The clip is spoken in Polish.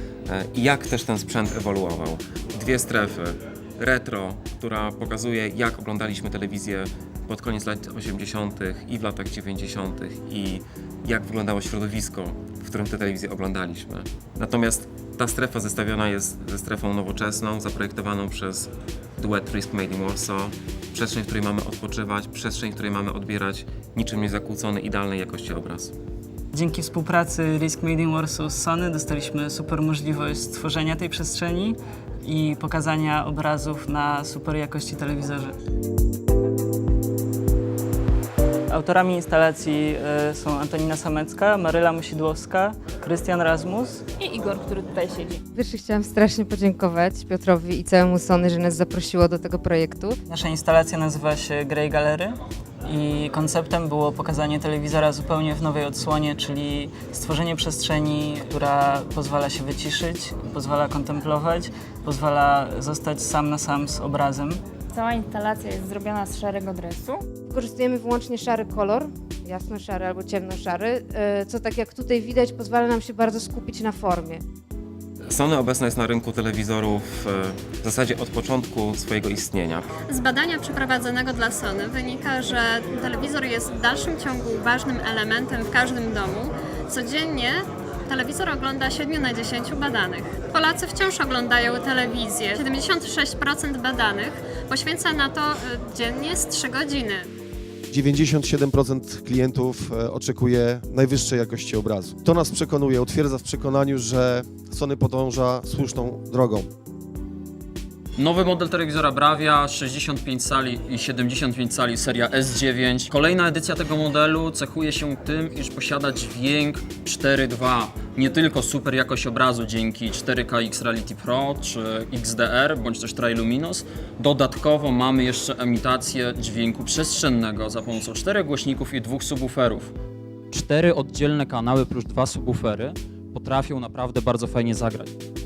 e, i jak też ten sprzęt ewoluował. Dwie strefy. Retro, która pokazuje, jak oglądaliśmy telewizję pod koniec lat 80. i w latach 90. i jak wyglądało środowisko, w którym tę telewizję oglądaliśmy. Natomiast ta strefa zestawiona jest ze strefą nowoczesną, zaprojektowaną przez duet Risk Made in Warsaw. Przestrzeń, w której mamy odpoczywać, przestrzeń, w której mamy odbierać niczym niezakłócony, idealnej jakości obraz. Dzięki współpracy Risk Made in Warsaw z Sony dostaliśmy super możliwość stworzenia tej przestrzeni i pokazania obrazów na super jakości telewizorze. Autorami instalacji e, są Antonina Samecka, Maryla Musidłowska, Krystian Razmus i Igor, który tutaj siedzi. Pierwszy chciałam strasznie podziękować Piotrowi i całemu Sony, że nas zaprosiło do tego projektu. Nasza instalacja nazywa się Grey Gallery i konceptem było pokazanie telewizora zupełnie w nowej odsłonie, czyli stworzenie przestrzeni, która pozwala się wyciszyć, pozwala kontemplować, pozwala zostać sam na sam z obrazem. Cała instalacja jest zrobiona z szarego dresu. Wykorzystujemy wyłącznie szary kolor, jasno-szary albo ciemno-szary, e, co tak jak tutaj widać pozwala nam się bardzo skupić na formie. Sony obecna jest na rynku telewizorów e, w zasadzie od początku swojego istnienia. Z badania przeprowadzonego dla Sony wynika, że telewizor jest w dalszym ciągu ważnym elementem w każdym domu. Codziennie telewizor ogląda 7 na 10 badanych. Polacy wciąż oglądają telewizję. 76% badanych poświęca na to y, dziennie z 3 godziny. 97% klientów e, oczekuje najwyższej jakości obrazu. To nas przekonuje, utwierdza w przekonaniu, że Sony podąża słuszną drogą. Nowy model telewizora Bravia, 65 cali i 75 cali seria S9. Kolejna edycja tego modelu cechuje się tym, iż posiada dźwięk 4.2. Nie tylko super jakość obrazu dzięki 4K X Reality Pro czy XDR bądź też Triluminos. Dodatkowo mamy jeszcze emitację dźwięku przestrzennego za pomocą czterech głośników i dwóch subwooferów. Cztery oddzielne kanały plus dwa subwoofery potrafią naprawdę bardzo fajnie zagrać.